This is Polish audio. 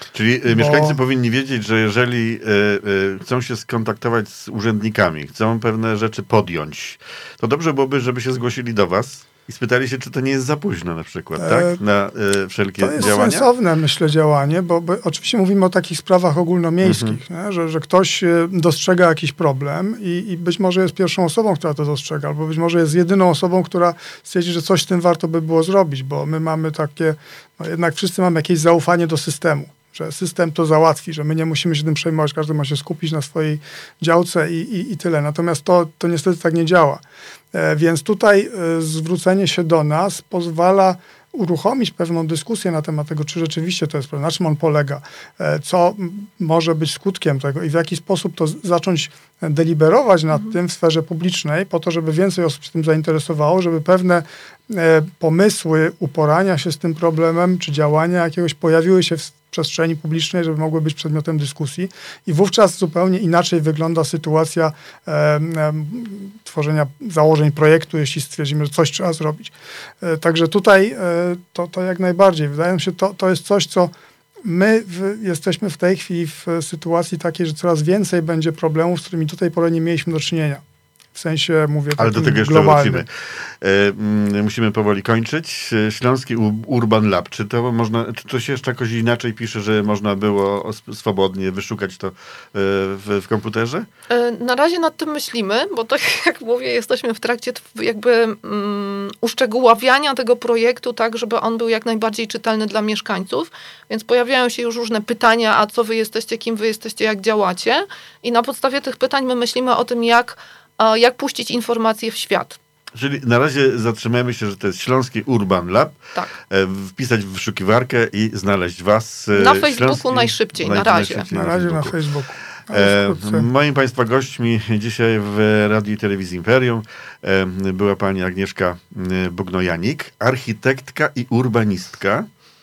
Czyli Bo- mieszkańcy powinni wiedzieć, że jeżeli chcą się skontaktować z urzędnikami, chcą pewne rzeczy podjąć, to dobrze byłoby, żeby się zgłosili do was i spytali się, czy to nie jest za późno na przykład, E, tak? Na y, wszelkie To jest działania. sensowne, myślę, działanie, bo, bo oczywiście mówimy o takich sprawach ogólnomiejskich, Mhm. Że, że ktoś e, dostrzega jakiś problem i, i być może jest pierwszą osobą, która to dostrzega, albo być może jest jedyną osobą, która stwierdzi, że coś z tym warto by było zrobić, bo my mamy takie, no jednak wszyscy mamy jakieś zaufanie do systemu. Że system to załatwi, że my nie musimy się tym przejmować, każdy ma się skupić na swojej działce i, i, i tyle. Natomiast to, to niestety tak nie działa. E, Więc tutaj e, zwrócenie się do nas pozwala uruchomić pewną dyskusję na temat tego, czy rzeczywiście to jest problem, na czym on polega, e, co może być skutkiem tego i w jaki sposób to zacząć deliberować nad tym w sferze publicznej, po to, żeby więcej osób się tym zainteresowało, żeby pewne e, pomysły uporania się z tym problemem, czy działania jakiegoś pojawiły się w przestrzeni publicznej, żeby mogły być przedmiotem dyskusji i wówczas zupełnie inaczej wygląda sytuacja em, em, tworzenia założeń projektu, jeśli stwierdzimy, że coś trzeba zrobić. E, Także tutaj e, to, to jak najbardziej. Wydaje mi się, to, to jest coś, co my w, jesteśmy w tej chwili w sytuacji takiej, że coraz więcej będzie problemów, z którymi do tej pory nie mieliśmy do czynienia. W sensie, mówię, Ale do tego jeszcze globalnym. wrócimy. E, mm, musimy powoli kończyć. E, Śląski Urban Lab. Czy to można, czy to się jeszcze jakoś inaczej pisze, że można było swobodnie wyszukać to e, w, w komputerze? E, Na razie nad tym myślimy, bo tak jak mówię, jesteśmy w trakcie jakby mm, uszczegóławiania tego projektu tak, żeby on był jak najbardziej czytelny dla mieszkańców, więc pojawiają się już różne pytania, a co wy jesteście, kim wy jesteście, jak działacie i na podstawie tych pytań my myślimy o tym, jak, jak puścić informacje w świat. Czyli na razie zatrzymajmy się, że to jest Śląski Urban Lab. Tak. E, wpisać w wyszukiwarkę i znaleźć was. e, Na Facebooku Śląski- najszybciej, na naj- razie. najszybciej Na razie na Facebooku. E, moim Państwa gośćmi dzisiaj w Radiu i Telewizji Imperium e, była pani Agnieszka Bugnojanik, architektka i urbanistka,